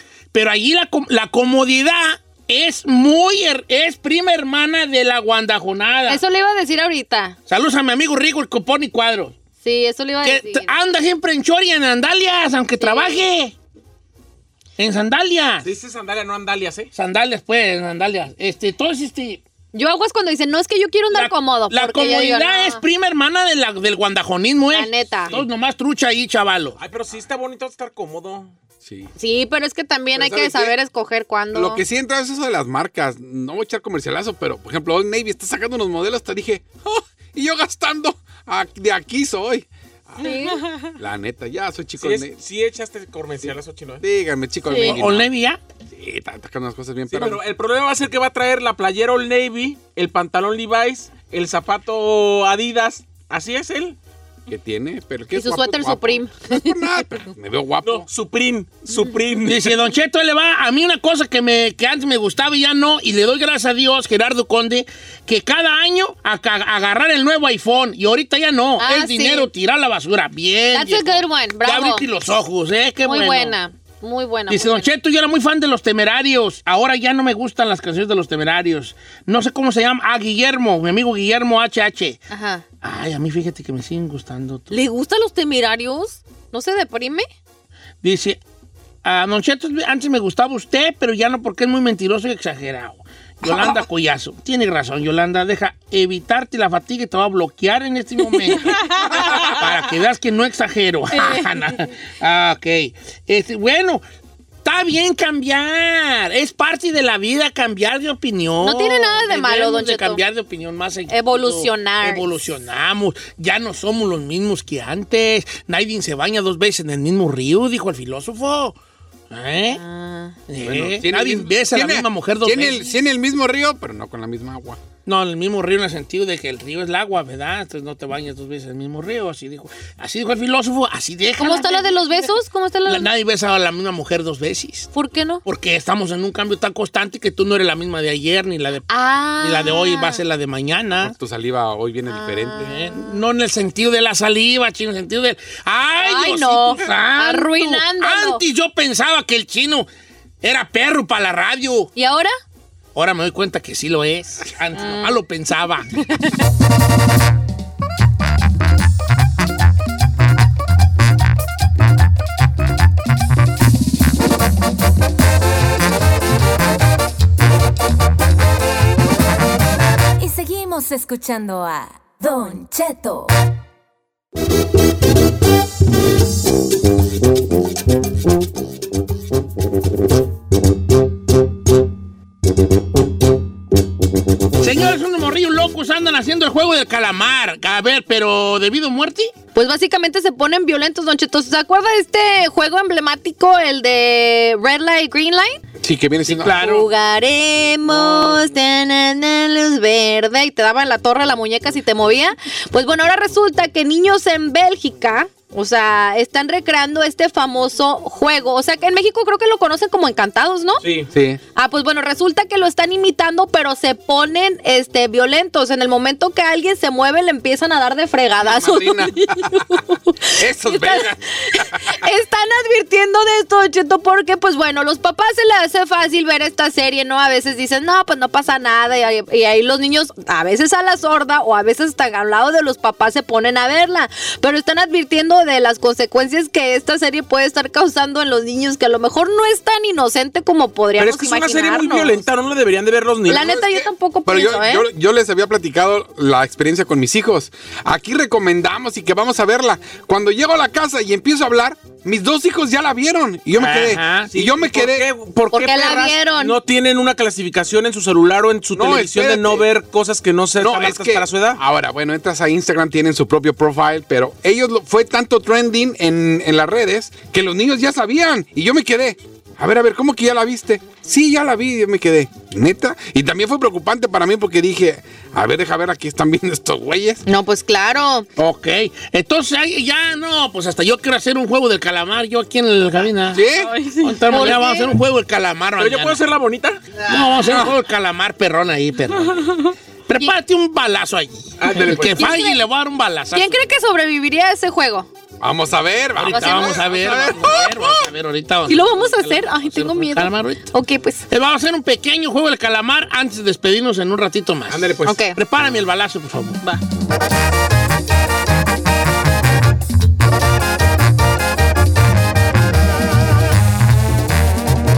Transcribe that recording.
Pero allí la, com- la comodidad es muy, her- es prima hermana de la guandajonada. Eso le iba a decir ahorita. Saludos a mi amigo Rico, el copón y cuadro. Sí, eso le iba a Que ah. decir. t- anda siempre en chori y en andalias, aunque trabaje. En sandalias. Se dice sandalia, no andalias, ¿eh? Sandalias, pues, sandalias. Este, todo este. Yo hago es cuando dicen, no, es que yo quiero andar cómodo. La porque yo comodidad digo, no. es prima hermana de la- del guandajonismo, ¿eh? La neta. Todos nomás trucha ahí, chavalo. Ay, pero sí está bonito estar cómodo. Sí. Sí, pero es que también Pero hay que ¿sabes qué? saber escoger cuándo. Lo que sí entra es eso de las marcas. No voy a echar comercialazo, pero por ejemplo, Old Navy está sacando unos modelos. Te dije, "Oh, y yo gastando. a- de aquí soy. Sí. La neta, ya soy chico Sí, Old es- Navy. sí echaste comerciales o chino, ¿eh? Díganme, chico Sí. Old Navy. O no. Levi, ¿ah? ¿ya? Sí, está sacando unas cosas bien, Sí, pero. pero eh, el problema va a ser que va a traer la playera Old Navy, el pantalón Levi's, el zapato Adidas. Así es él. que tiene, pero que Y es su guapo, suéter guapo. Supreme. No es por nada, pero me veo guapo. No, Suprim, Suprim. Dice, Don Cheto, le va a mí una cosa que, me, que antes me gustaba y ya no, y le doy gracias a Dios, Gerardo Conde, que cada año a, a- agarrar el nuevo iPhone, y ahorita ya no, Ah, es sí. dinero, tirar la basura. Bien. That's a viejo. good one, Ya bravo. abriste los ojos, ¿eh? Qué muy bueno. buena, muy buena. Dice, muy Don buena. Cheto, yo era muy fan de Los Temerarios. Ahora ya no me gustan las canciones de Los Temerarios. No sé cómo se llama. Ah, Guillermo, mi amigo Guillermo HH. Ajá. Ay, a mí fíjate que me siguen gustando. tú. ¿Le gustan los temerarios? ¿No se deprime? Dice, a Don Cheto, antes me gustaba usted, pero ya no porque es muy mentiroso y exagerado. Yolanda Collazo, tiene razón, Yolanda, deja evitarte la fatiga y te va a bloquear en este momento. para que veas que no exagero. ah, ok. Este, bueno, está bien cambiar. Es parte de la vida cambiar de opinión. No tiene nada de Debemos malo, don de Cheto. cambiar de opinión más seguido. Evolucionar. Evolucionamos. Ya no somos los mismos que antes. Nadie se baña dos veces en el mismo río, dijo el filósofo. ¿Eh? Eh, Bueno, el nadie mismo- besa a la tiene- misma mujer dos tiene el- veces. tiene el mismo río, pero no con la misma agua. No, en el mismo río en el sentido de que el río es el agua, ¿verdad? Entonces no te bañas dos veces en el mismo río, así dijo. Así dijo el filósofo, así deja. ¿Cómo está la de los besos? ¿Cómo está la de La- los nadie besa a la misma mujer dos veces. ¿Por qué no? Porque estamos en un cambio tan constante que tú no eres la misma de ayer, ni la de, Ah. ni la de hoy va a ser la de mañana. Tu saliva hoy viene diferente. Eh, No en el sentido de la saliva, chino, en el sentido del. ¡Ay, Ay, Diosito no. santo! Arruinándolo. Antes yo pensaba que el chino era perro para la radio. ¿Y ahora? Ahora me doy cuenta que sí lo es. Antes Ah. nomás lo pensaba. Y seguimos escuchando a Don Cheto. Señores, unos morrillos locos andan haciendo el juego del calamar. A ver, pero debido a muerte. Pues básicamente se ponen violentos, Don Cheto. ¿Se acuerda de este juego emblemático, el de Red Light, Green Light? Sí, que viene siendo. Claro. Jugaremos na, na, na, luz verde y te daban la torre a la muñeca si te movía. Pues bueno, ahora resulta que niños en Bélgica, o sea, están recreando este famoso juego. O sea, que en México creo que lo conocen como Encantados, ¿no? Sí. Sí. Ah, pues bueno, resulta que lo están imitando, pero se ponen este violentos. En el momento que alguien se mueve, le empiezan a dar de fregadazo. Marina. Esos vergas. Están advirtiendo de esto, Don Cheto, porque, pues bueno, los papás se les hace fácil ver esta serie, ¿no? A veces dicen, no, pues no pasa nada. Y, ahí- y ahí los niños, a veces a la sorda o a veces hasta al lado de los papás, se ponen a verla. Pero están advirtiendo de las consecuencias que esta serie puede estar causando en los niños, que a lo mejor no es tan inocente como Pero podríamos es que es una serie muy imaginarnos. violenta, no la deberían de ver los niños. La neta, yo tampoco Pero pienso, yo, ¿eh? yo, yo les había platicado la experiencia con mis hijos. Aquí recomendamos y que vamos a verla. Cuando llego a la casa y empiezo a hablar, mis dos hijos ya la vieron. Y yo me quedé. Ajá, sí. y yo me quedé. ¿Por qué, por Porque qué la perras vieron. no tienen una clasificación en su celular o en su No, televisión de no espérate. ver cosas que no sean No, es aptas que para su edad? Ah, ahora, bueno, entras a Instagram, tienen su propio profile, pero ellos lo- fue tanto trending en, en las redes que los niños ya sabían y yo me quedé. A ver, a ver, ¿cómo que ya la viste? Sí, ya la vi, y yo me quedé. ¿Neta? Y también fue preocupante para mí porque dije, a ver, deja ver, aquí están viendo estos güeyes. No, pues claro. Ok. Entonces ahí ya no, pues hasta yo quiero hacer un juego del calamar. Yo aquí en la cabina. ¿Sí? Ay, sí. Ahorita ¿Por mañana qué? vamos a hacer un juego del calamar. Pero yo mañana. puedo hacer la bonita. No, vamos a hacer un juego del calamar perrón ahí, perrón. Prepárate un balazo allí. Ándale, El que pues. falle le voy a dar un balazo. ¿Quién cree que sobreviviría a ese juego? Vamos a ver, vamos, Ahorita vamos a ver, vamos a ver, vamos a ver, ahorita. vamos ¿Y a lo ver. vamos a hacer? Ay, Vamos a tengo hacer un miedo. calamar ahorita. Ok, pues. Eh, Vamos a hacer un pequeño juego del calamar antes de despedirnos en un ratito más. Ándale, pues. Ok. Prepárame el balazo, por favor. Va.